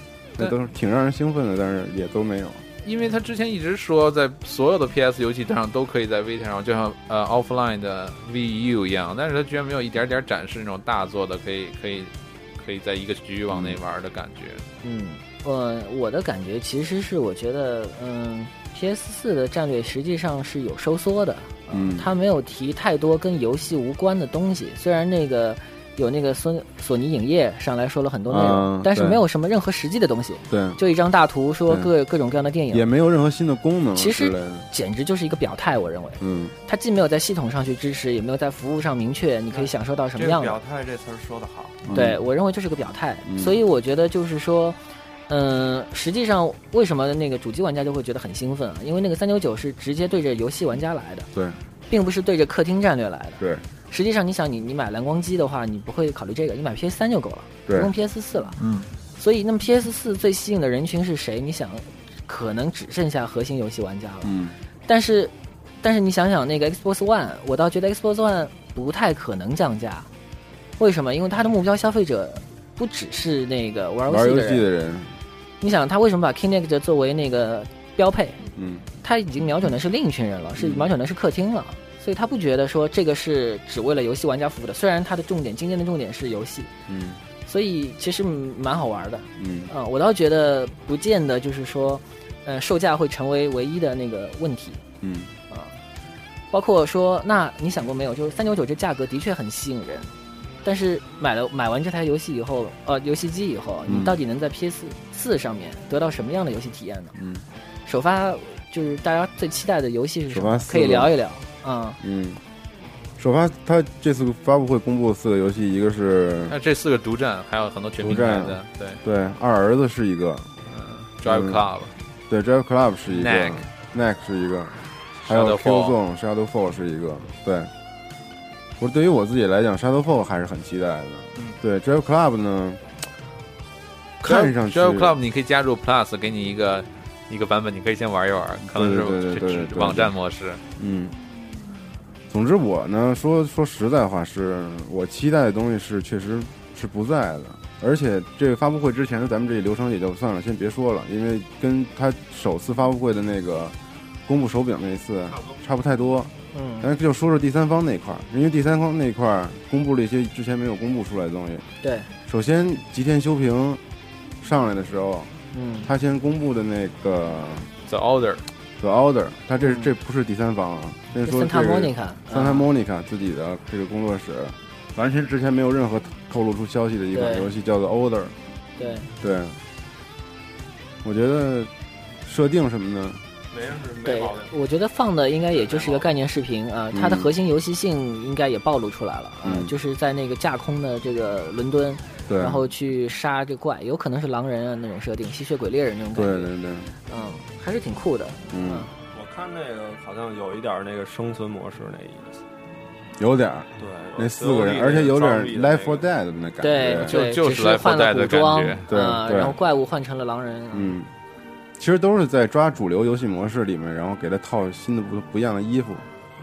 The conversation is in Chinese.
那对都是挺让人兴奋的，但是也都没有。啊因为他之前一直说，在所有的 PS 游戏上都可以在 Vita 上，就像呃 Offline 的 VU 一样，但是他居然没有一点点展示那种大作的，可以可以可以在一个局域往内玩的感觉。嗯，呃，我的感觉其实是，我觉得，嗯，PS 四的战略实际上是有收缩的，嗯它没有提太多跟游戏无关的东西。虽然那个有那个索索尼影业上来说了很多内容，啊但是对没有什么任何实际的东西，对，就一张大图说各对各种各样的电影，也没有任何新的功能其之实类的。简直就是一个表态。我认为，嗯，它既没有在系统上去支持，也没有在服务上明确你可以享受到什么嗯这个样的表。态这词儿说的好，对，我认为就是个表态，嗯所以我觉得就是说，嗯、实际上为什么那个主机玩家就会觉得很兴奋啊？因为那个三九九是直接对着游戏玩家来的，对并不是对着客厅战略来的。对实际上，你想你你买蓝光机的话，你不会考虑这个，你买 PS 三就够了，不对用 PS 四了。嗯，所以，那么 PS 四最吸引的人群是谁？你想，可能只剩下核心游戏玩家了。嗯，但是，但是你想想那个 Xbox One，我倒觉得 Xbox One 不太可能降价。为什么？因为它的目标消费者不只是那个玩玩游游戏的戏人。的人，你想，他为什么把 Kinect 作为那个标配？嗯，他已经瞄准的是另一群人了，是瞄准的是客厅了。所以他不觉得说这个是只为了游戏玩家服务的，虽然它的重点，今天的重点是游戏，嗯所以其实蛮好玩的。嗯啊、我倒觉得不见得就是说，呃，售价会成为唯一的那个问题。嗯包括说，那你想过没有？就是三九九这价格的确很吸引人，但是买了买完这台游戏以后，呃，游戏机以后，嗯你到底能在 PS 四上面得到什么样的游戏体验呢？嗯，首发就是大家最期待的游戏是什首发么？四可以个聊一聊。嗯，嗯，首发他这次发布会公布四个游戏，一个是那这四个独占，还有很多全独呃平台占的，对，对，二儿子是一个 Drive 嗯 Club 对，Drive Club 是一个 Knack ，Neck 是一个，还有 Q Shadowfall Zone Shadowfall 是一个，对。我对于我自己来讲，Shadowfall 还是很期待的。嗯对，Drive Club 呢，看上去 Drive Club 你可以加入 Plus，给你一个一个版本，你可以先玩一玩，可能对对对对是对这对这网站模式。嗯，总之我呢说说实在话是，我期待的东西是确实是不在的，而且这个发布会之前咱们这流程也就算了，先别说了，因为跟他首次发布会的那个公布手柄那一次差不太多。嗯咱就说说第三方那块儿，因为第三方那块儿公布了一些之前没有公布出来的东西。对，首先吉田修平上来的时候，嗯他先公布的那个 The Order The Order，但这是这不是第三方啊，这是说这 Santa 是 Monica， Santa Monica 自己的这个工作室，完全之前没有任何透露出消息的一款对游戏叫做 Order。嗯对，对，我觉得设定什么的，没什么没对毛病。，我觉得放的应该也就是一个概念视频啊、它的嗯核心游戏性应该也暴露出来了啊、嗯就是在那个架空的这个伦敦，对然后去杀这怪，有可能是狼人啊那种设定，吸血鬼猎人那种感对觉，对对，嗯，还是挺酷的，嗯，我看那个好像有一点那个生存模式那意思，有点儿对那有四个自由力人，的而且有点儿造力的 Life 那 or 个 Dead 的那感对觉，，对只就就是来是换古代了的古感装觉对啊、对然后怪物换成了狼人，啊嗯，其实都是在抓主流游戏模式里面，然后给它套新的不不一样的衣服，